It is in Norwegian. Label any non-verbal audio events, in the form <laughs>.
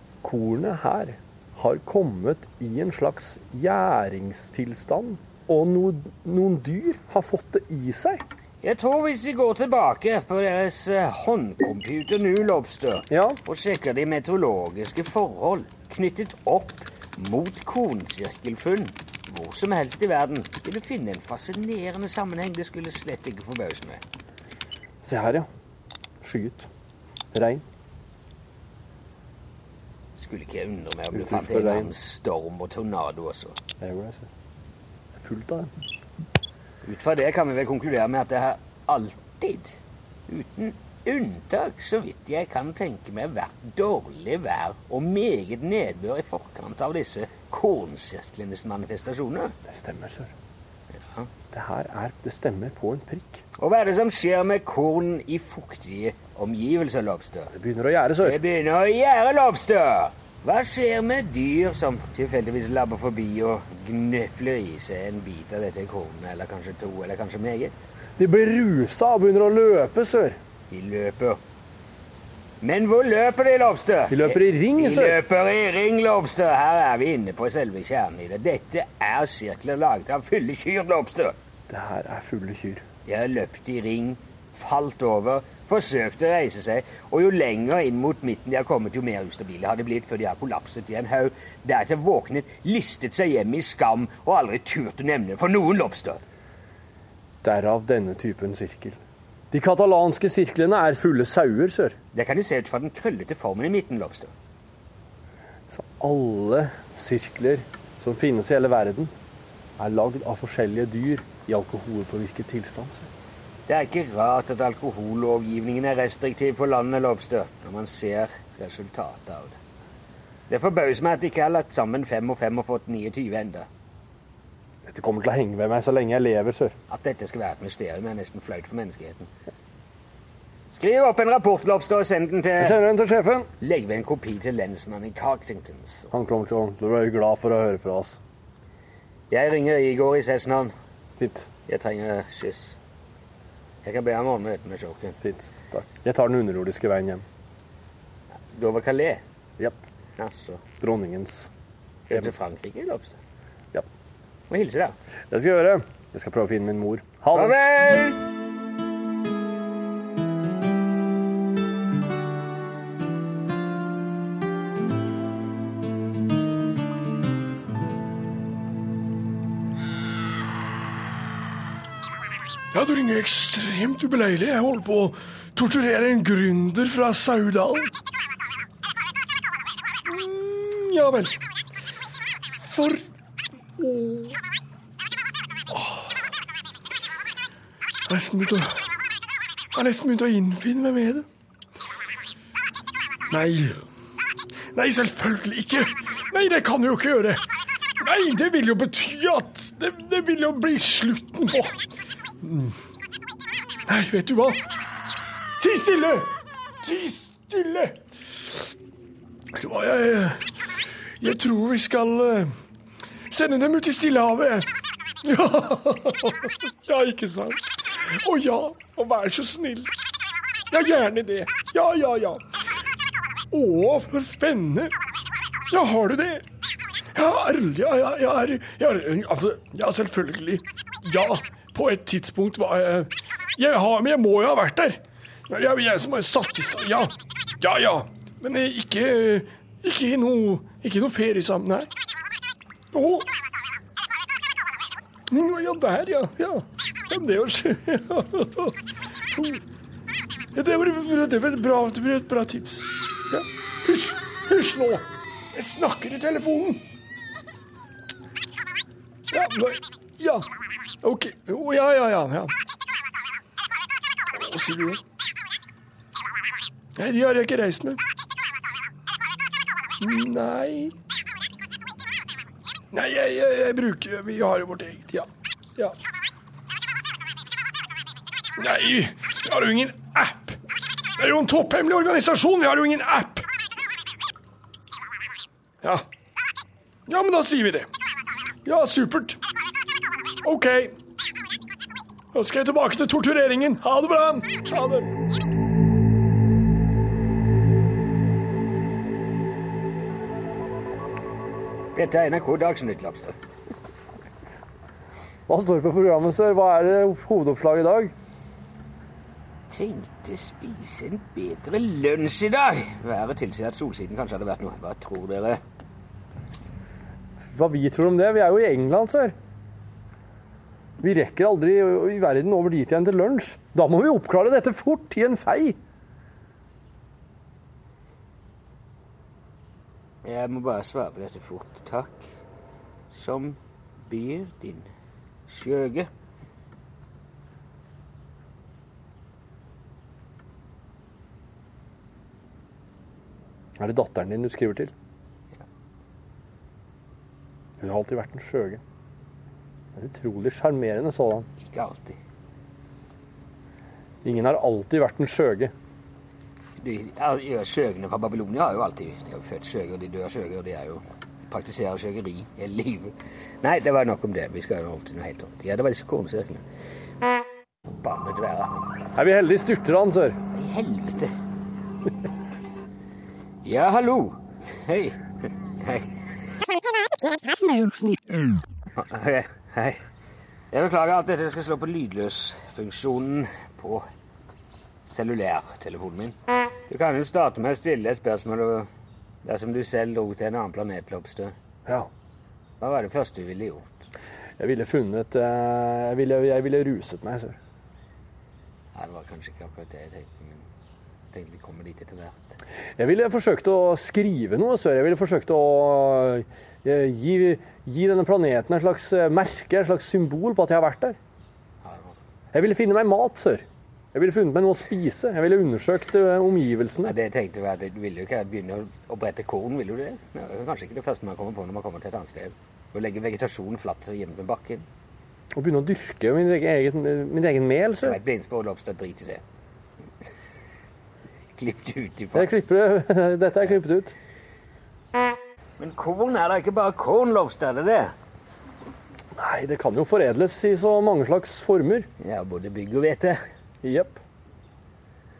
kornet her har kommet i en slags gjæringstilstand, og no, noen dyr har fått det i seg. Jeg tror hvis de går tilbake på deres eh, håndcomputer New Lobster Ja. og sjekker de meteorologiske forhold knyttet opp mot kornsirkelfunn hvor som helst i verden, vil du finne en fascinerende sammenheng. Det skulle slett ikke forbause meg. Se her, ja. Skyet. Regn. Skulle ikke jeg undre meg om det Uttrykk fant for en eller deg. annen storm og tornado også. Det er jo det, se. Det er fullt av det. Ut fra det kan vi vel konkludere med at det har alltid, uten unntak, så vidt jeg kan tenke meg, vært dårlig vær og meget nedbør i forkant av disse kornsirklenes manifestasjoner. Det stemmer, sør. Det her er Det stemmer på en prikk. Og hva er det som skjer med korn i fuktige omgivelser, Lobster? Det begynner å gjære, sør. Det begynner å gjære, Lobster! Hva skjer med dyr som tilfeldigvis labber forbi og gnøfler i seg en bit av dette kornet, eller kanskje to, eller kanskje meget? De blir rusa og begynner å løpe, sør. De løper. Men hvor løper de, Lobster? De løper i ring, De sir. løper i ring, Lobster. Her er vi inne på selve kjernen i det. Dette er sirkler laget av fulle kyr, Lobster. Det her er fulle kyr. De har løpt i ring, falt over, forsøkt å reise seg, og jo lenger inn mot midten de har kommet, jo mer ustabile har de blitt før de har kollapset i en haug, deretter våknet, listet seg hjem i skam og aldri turt å nevne for noen Lobster. Derav denne typen sirkel. De katalanske sirklene er fulle sauer, sør. Det kan de se ut fra den krøllete formen i midten, Lobster. Så alle sirkler som finnes i hele verden, er lagd av forskjellige dyr i alkoholpåvirket tilstand. sør. Det er ikke rart at alkohollovgivningen er restriktiv på landet Lobster, når man ser resultatet av det. Det forbauser meg at de ikke har lagt sammen fem og fem og fått 29 enda. Dette kommer til å henge ved meg så lenge jeg lever, sør. At dette skal være et mysterium, er nesten flaut for menneskeheten. Skriv opp en rapport, Lobster, og send den Jeg til sender den til sjefen. Legg ved en kopi til lensmannen i Carktingtons. Han kommer til å til å være glad for å høre fra oss. Jeg ringer Igor i Cessnaen. Fint. Jeg trenger skyss. Jeg kan be ham ordne dette med sjokken. Fint. Takk. Jeg tar den underjordiske veien hjem. Dover Calais. Japp. Altså, Dronningens. Hjem til Frankrike, Lobster. Ja. Må hilse der. Det skal jeg gjøre. Jeg skal prøve å finne min mor. Ha det. Farvel! Ja, du ringer ekstremt ubeleilig. Jeg holder på å torturere en gründer fra Saudal. Mm, ja vel. For Åh. Jeg har nesten begynt å Jeg har nesten begynt å innfinne meg med det. Nei. Nei, selvfølgelig ikke. Nei, det kan du jo ikke gjøre. Nei, det vil jo bety at Det, det vil jo bli slutten på Nei, vet du hva? Ti stille! Ti stille! Vet du hva, jeg Jeg tror vi skal eh, sende dem ut i Stillehavet. <laughs> Ja. ja, ikke sant? Å ja, og vær så snill. Ja, gjerne det. Ja, ja, ja. Å, for spennende. Ja, har du det? Ja, ærlig, ja, ja, ja, er- ja, altså, ja, selvfølgelig. Ja, på et tidspunkt var jeg Jeg, har, men jeg må jo ha vært der. Ja, Jeg, jeg som har satt i stand Ja, ja. ja. Men eh, ikke Ikke i noe, ikke i noe feriesammenheng. Å. Jo, Ja, der, ja. Ja, ja det var skje- <laughs> ja, det var, det var et, bra, det var et bra tips. Ja. Hysj, hysj nå. Jeg snakker i telefonen. Ja, nå, ja. Ok. Å, ja, ja, ja. ja. Hva sier du? Nei, de har jeg ikke reist med. Nei Nei, jeg, jeg, jeg bruker Vi har jo vårt eget, ja. ja. Nei, vi har jo ingen app! Det er jo en topphemmelig organisasjon! Vi har jo ingen app! Ja. Ja, men da sier vi det. Ja, supert. Ok. Da skal jeg tilbake til tortureringen. Ha det bra. Ha det. Dette er NRK Dagsnytt, Lapstad. Hva står på programmet, sør? Hva er det hovedoppslaget i dag? tenkte spise en bedre lunsj i dag. Været tilsier at solsiden kanskje hadde vært noe. Hva tror dere? Hva vi tror om det? Vi er jo i England, sør. Vi rekker aldri i verden over dit igjen til lunsj. Da må vi oppklare dette fort, i en fei. Jeg må bare svare på dette fort, takk. Som byr din skjøge. Er det datteren din du skriver til? Hun har alltid vært en skjøge. En utrolig sjarmerende sådan. Ikke alltid. Ingen har alltid vært en skjøge. Du, al- ja, skjøgene fra Babylonia har jo alltid De er jo født skjøger, de dør skjøger, de er jo praktiserer skjøgeri hele livet. Nei, det var nok om det. Vi skal jo over til noe helt annet. Ja, det var disse kornsirklene. Forbannet være. Er vi heldige, styrter han, sør. I helvete. Ja, hallo. Hei. Hei. Hei. Hei. Jeg beklager at dette skal slå på lydløsfunksjonen på cellulærtelefonen min. Du kan jo starte med å stille et spørsmål og- dersom du selv dro til en annen planet, Lobster. Ja. Hva var det første du ville gjort? Jeg ville funnet eh, Jeg ville, jeg ville ruset meg, sør. Ja, det var kanskje ikke akkurat det jeg tenkte, men jeg tenkte vi kommer dit etter hvert. Jeg ville forsøkt å skrive noe, sør. Jeg ville forsøkt å eh, gi, gi denne planeten et slags eh, merke, et slags symbol på at jeg har vært der. Ja, det var- Jeg ville finne meg mat, sør. Jeg ville funnet meg noe å spise. Jeg ville undersøkt eh, omgivelsene. Ja, det jeg tenkte var at Du ville jo ikke begynne å- å brette korn, ville du det? Det er kanskje ikke det første man kommer på når man kommer til et annet sted. Å legge vegetasjonen flatt og gjemme med bakken. Og begynne å dyrke min egen, min egen mel, Det sør. var et blindspor, Lobster. Drit i det. <laughs> Klipp det ut i Jeg fasen. klipper, <laughs> det- dette er klippet ut. Men korn er da ikke bare korn, Lobster? Er det det? Nei, det kan jo foredles i så mange slags former. Ja, både bygg og hvete. Jepp.